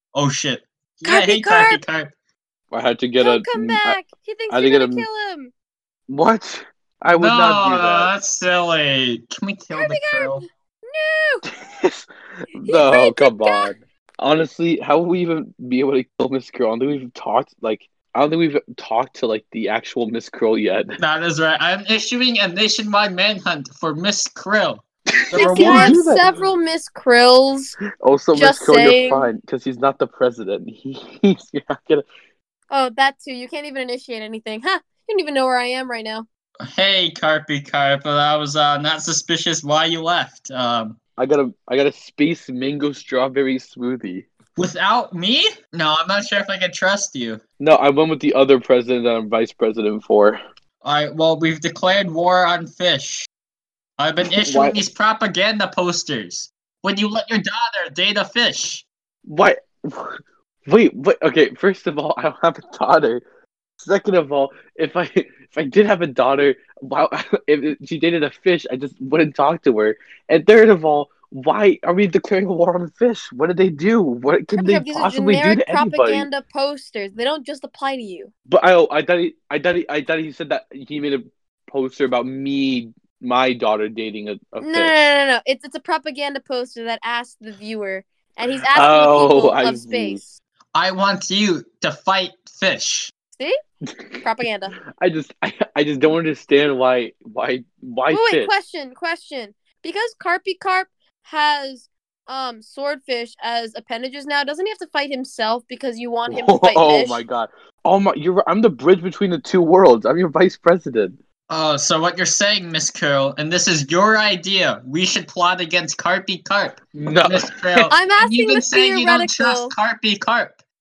Oh shit. Yeah, I Carpy hate carp. Carpy Carp. I had to get Don't a. come I- back. he thinks I you're think gonna it- kill him. what? I would no, not do that. that's silly. Can we kill the Carpy carp. crow? No. no, afraid to come go. on. Honestly, how will we even be able to kill Miss Curl? I don't think we've talked like I don't think we've talked to like the actual Miss Curl yet. That is right. I'm issuing a nationwide manhunt for Miss Krill. The If you would reward- have do that? several Miss Krills. Also, Just Miss Curl, saying. you're fine because he's not the president. He's you're not gonna. Oh, that too. You can't even initiate anything. Huh. You don't even know where I am right now. Hey, Carpy Carp. I was uh, not suspicious why you left. Um, I got a I got a space mango strawberry smoothie. without me? No, I'm not sure if I can trust you. No, I went with the other president that I'm vice president for. All right. Well, we've declared war on fish. I've been issuing Why- these propaganda posters. Would you let your daughter date a fish? What? Oh Wait, what? Okay, first of all, I don't have a daughter. Second of all, if I if I did have a daughter, wow, if she dated a fish, I just wouldn't talk to her. And third of all, why are we declaring war on fish? What did they do? What can Carpy they carp, these are possibly do generic to anybody? propaganda posters. They don't just apply to you. But I, I thought he, I thought he, I thought he said that he made a poster about me, my daughter dating a, No, no, a fish. no, no, no. It's it's a propaganda poster that asks the viewer, and he's asking Oh, the people I of see. space. I want you to fight fish. See? Propaganda. I just, I, I just don't understand why, why, why wait, wait, fish? question, question. Because Carpy Carp has um swordfish as appendages now, doesn't he have to fight himself because you want him to fight oh fish? my god! Oh my, you're. I'm the bridge between the two worlds. I'm your vice president. Oh, so what you're saying, Miss Curl, and this is your idea. We should plot against Carpy Carp, No, Miss Curl. I'm asking You've the been saying you don't trust theoretical. Carpy Carp.